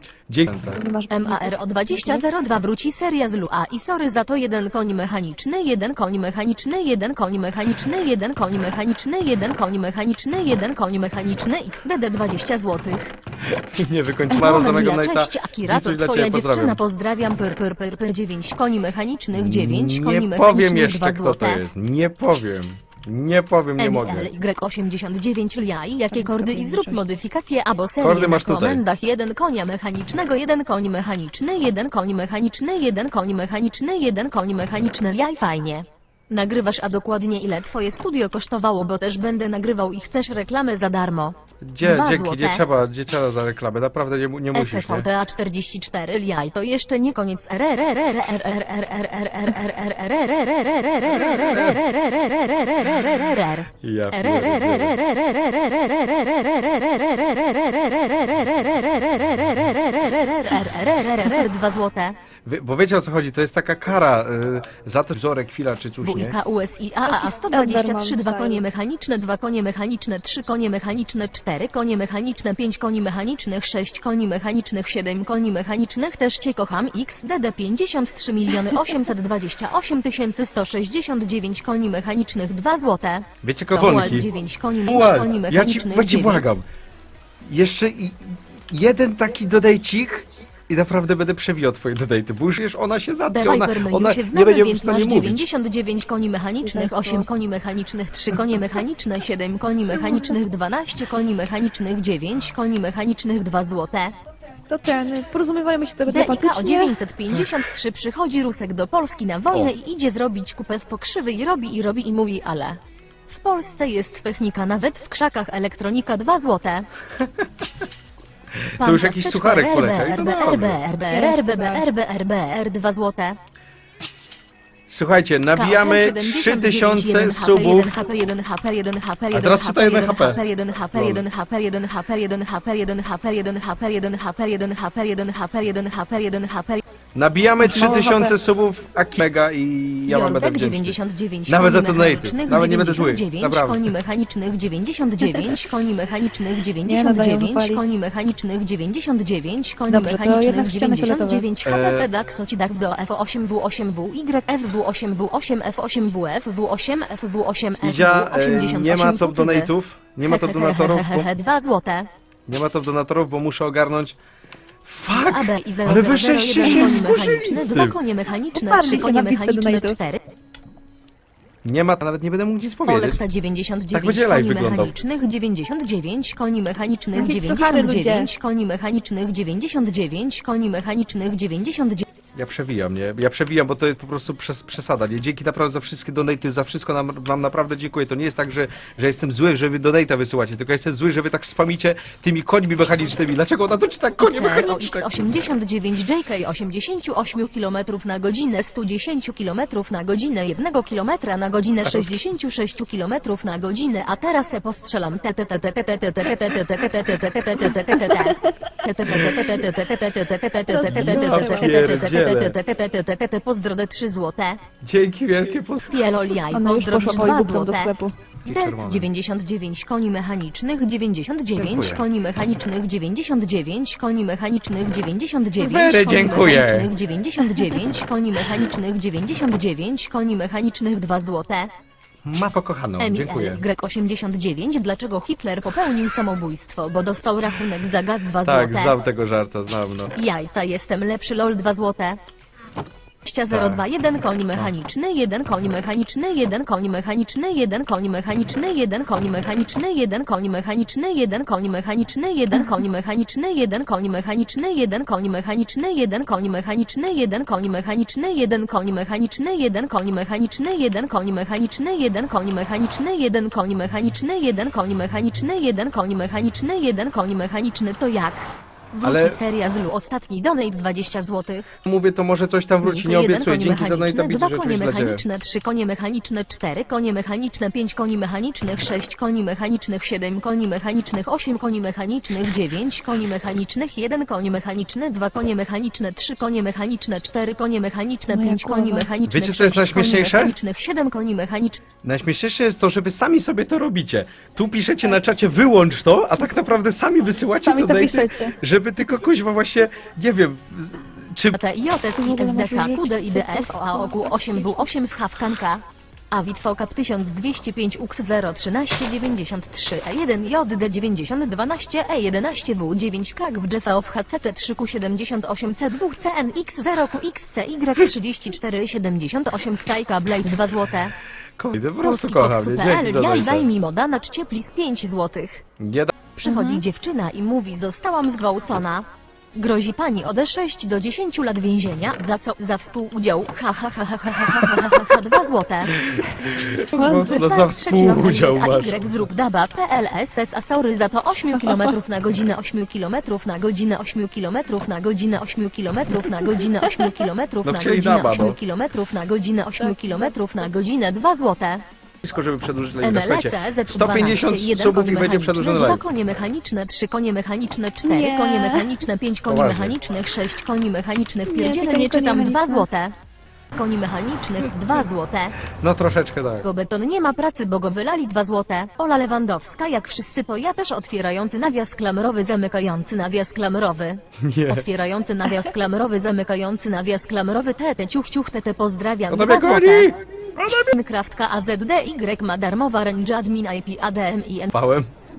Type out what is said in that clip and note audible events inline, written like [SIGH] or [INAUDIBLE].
Dzięki. Nie masz MAR o 2002 wróci seria z LUA i sorry za to jeden koń mechaniczny, jeden koń mechaniczny, jeden koń mechaniczny, jeden koń mechaniczny, jeden koń mechaniczny, jeden koń mechaniczny, XDD 20 złotych. [LAUGHS] Nie wykończyła rozumnego Mila, Nighta. Cześć Akira, to coś dla twoja ciebie, dziewczyna, pozdrawiam. pozdrawiam, per, per, per, per 9 koni mechanicznych, 9 koni Nie mechanicznych, powiem 2 jeszcze kto to złote. jest. Nie powiem. Nie powiem, nie mogę. Y89 Liaj, jakie kordy i zrób modyfikację albo serię Kordy na masz tutaj. komendach, jeden konia mechanicznego, jeden koń mechaniczny, jeden koń mechaniczny, jeden koń mechaniczny, jeden koń mechaniczny, jaj fajnie. Nagrywasz, a dokładnie ile twoje studio kosztowało, bo też będę nagrywał i chcesz reklamę za darmo. Gdzie, Dwa dzięki, złote. nie trzeba, nie trzeba za reklamę, naprawdę nie, mu- nie musisz, nie? SFVTA 44 Liaj, to jeszcze nie koniec Ja pierdzielę. Dwa złote. Bo wiecie o co chodzi, to jest taka kara y, za to wzorek chwila czy coś, nie? Dwójka USI AAA Taki 123, dwa konie mechaniczne, dwa konie mechaniczne, trzy konie mechaniczne, cztery konie mechaniczne, pięć koni mechanicznych, sześć koni mechanicznych, siedem koni mechanicznych, też cię kocham, XDD 53 miliony 828 tysięcy 169 koni mechanicznych, dwa złote. Wiecie Ual kowolki? 9 koni, 5 Ual, koni ja ci, mechanicznych, ja ci dziewięć- błagam. Jeszcze i, jeden taki dodejcik i naprawdę będę przewijał twoje dodejty, bo już wiesz, ona się Dawaj ona, ona się nie znamy, będzie w więc stanie masz mówić. 99 koni mechanicznych, 8 koni mechanicznych, 3 konie mechaniczne, 7 koni mechanicznych, 12 koni mechanicznych, 9 koni mechanicznych, 2 złote. To ten, porozumiewajmy się tego DIK o telepatycznie. 953 przychodzi Rusek do Polski na wojnę O. i idzie zrobić kupę w pokrzywy i robi i robi i mówi ale... W Polsce jest technika, nawet w krzakach elektronika 2 złote. [LAUGHS] To już jakiś sucharek poleciał RB, RB. RB, RB, RB, RB, R 2 złote. Słuchajcie, nabijamy 3000 subów. A teraz czyta 1 HP. Nabijamy 3000 subów Akimega i ja wam będę wdzięczny. Nawet za to donaty. Nawet nie będę zły. Naprawdę. Koni mechanicznych 99, koni mechanicznych 99, koni mechanicznych 99, koni mechanicznych 99, HPP DAX, OCI DAC, DO, F8W8W, YFW8. F8WF W8 FW8 Idzia, e, FW88 nie ma top donate'ów, nie ma top donatorów, bo, [LAUGHS] Hehehehe, 2 złote. nie ma top donatorów, bo muszę ogarnąć. Fuck! AB i 0, Ale wy żeście się wkurzyli z 2 tym. konie mechaniczne, Uparli 3 się konie na bitwę mechaniczne, donate'ów. 4 Nie ma, nawet nie będę mógł nic powiedzieć. Oleksa 99 Tak będzie live koni wyglądał. mechanicznych, 99 koni mechanicznych, Jakieś suchary, 99 koni mechanicznych, 99 koni mechanicznych, 99 Ja przewijam, nie? Ja przewijam, bo to jest po prostu przes przesada, nie? Dzięki naprawdę za wszystkie donaty, za wszystko nam, wam naprawdę dziękuję. To nie jest tak, że, że jestem zły, że wy donata wysyłacie, tylko jestem zły, że wy tak spamicie tymi końmi mechanicznymi. Dlaczego ona to czyta konie mechaniczne? X89 JK 88 km na godzinę, 110 km na godzinę, 1 km na godzinę, 66 km na godzinę, a teraz se postrzelam te te tyle. PTPTPTPT 3 złote. Dzięki wielkie, pozdro. Pieloliaj 2 e-bookrom do złote. sklepu. Delc 99 koni mechanicznych 99 Dziękuję. koni mechanicznych 99 koni mechanicznych 99 Wery, koni dziękuję. mechanicznych 99 koni mechanicznych 99 koni mechanicznych 2 złote ma pokochaną, dziękuję. ML Grek 89, dlaczego Hitler popełnił samobójstwo, bo dostał rachunek za gaz 2 Tak, złote. znam tego żarta, znam, no. Jajca, jestem lepszy, lol 2 złote. 2002 1 koń mechaniczny, 1 koń mechaniczny, 1 koń mechaniczny, 1 koń mechaniczny, 1 koń mechaniczny, 1 koń mechaniczny, 1 koń mechaniczny, 1 koń mechaniczny, 1 koń mechaniczny, 1 koń mechaniczny, 1 koń mechaniczny, 1 koń mechaniczny, 1 koń mechaniczny, 1 koń mechaniczny, 1 koń mechaniczny, 1 koń mechaniczny, 1 koń mechaniczny, 1 koń mechaniczny, 1 koń mechaniczny, 1 koń mechaniczny to jak? Wróci Ale- seria z Lu ostatni donate 20 zł. Mówię, to może coś tam wróci, nie obiecuję. Dzięki za najtablicy, dwa że konie mechaniczne, trzy konie mechaniczne, cztery konie mechaniczne, pięć koni mechanicznych, sześć koni mechanicznych, siedem koni mechanicznych, osiem koni mechanicznych, dziewięć koni mechanicznych, jeden koń mechaniczny, dwa konie mechaniczne, trzy konie mechaniczne, cztery konie mechaniczne, No pięć koni mechanicznych, Wiecie, co jest sześć koni najśmieszniejsze? mechanicznych, siedem koni mechanicznych. Najśmieszniejsze jest to, że wy sami sobie to robicie. Tu piszecie na czacie wyłącz to, a tak naprawdę sami wysyłacie Sami to to dajty, piszecie. Żeby tylko kuźwa właśnie, nie wiem, z- czy T, J, S, I, S, D, K, Q, D, I, D, F, O, A, O, Q, 8, W, 8 w Hawkanka. A Witfokap 1205 UKW 01393 E1 JD 9012 E11 W9 KAG w GV w HCC 3Q78 C2 CNX 0 QXCY 3478 Xajka Blade 2 złote. Kurde, po prostu kocham, nie? Dzięki za Jaj, daj mi moda na cieplis 5 złotych. Nie da... Przychodzi dziewczyna i mówi, zostałam zgwałcona. Grozi pani ode 6 do 10 lat więzienia, za co? Za współudział. Ha ha ha ha ha ha ha ha ha ha 2 złote. Zgwałcona za Tak, współudział A masz. Y zrób daba PLSS a sorry za to 8 km na godzinę 8 km na godzinę 8 km na godzinę 8 km na godzinę 8 km No na chcieli godzinę daba, 8 no. km na godzinę 8 km na godzinę 2 złote. Blisko, żeby przedłużyć. Słuchajcie, Z12, 150 jeden subów i będzie przedłużony konie mechaniczne, trzy konie mechaniczne, cztery Nie. konie mechaniczne, pięć koni Poważnie. mechanicznych, sześć koni mechanicznych, Nie, pierdziele tylko nie konie czytam, dwa mechaniczne. złote. Koni mechanicznych, dwa złote. No troszeczkę tak. Go beton nie ma pracy, bo go wylali dwa złote. Ola Lewandowska, jak wszyscy to ja też otwierający nawias klamrowy, zamykający nawias klamrowy. [LAUGHS] Nie. Otwierający nawias klamrowy, zamykający nawias klamrowy, tete, ciuch, ciuch, tete, pozdrawiam, Ona dwa złote. goni! Minecraftka AZDY ma darmowa range admin IP ADM i N. Pałem.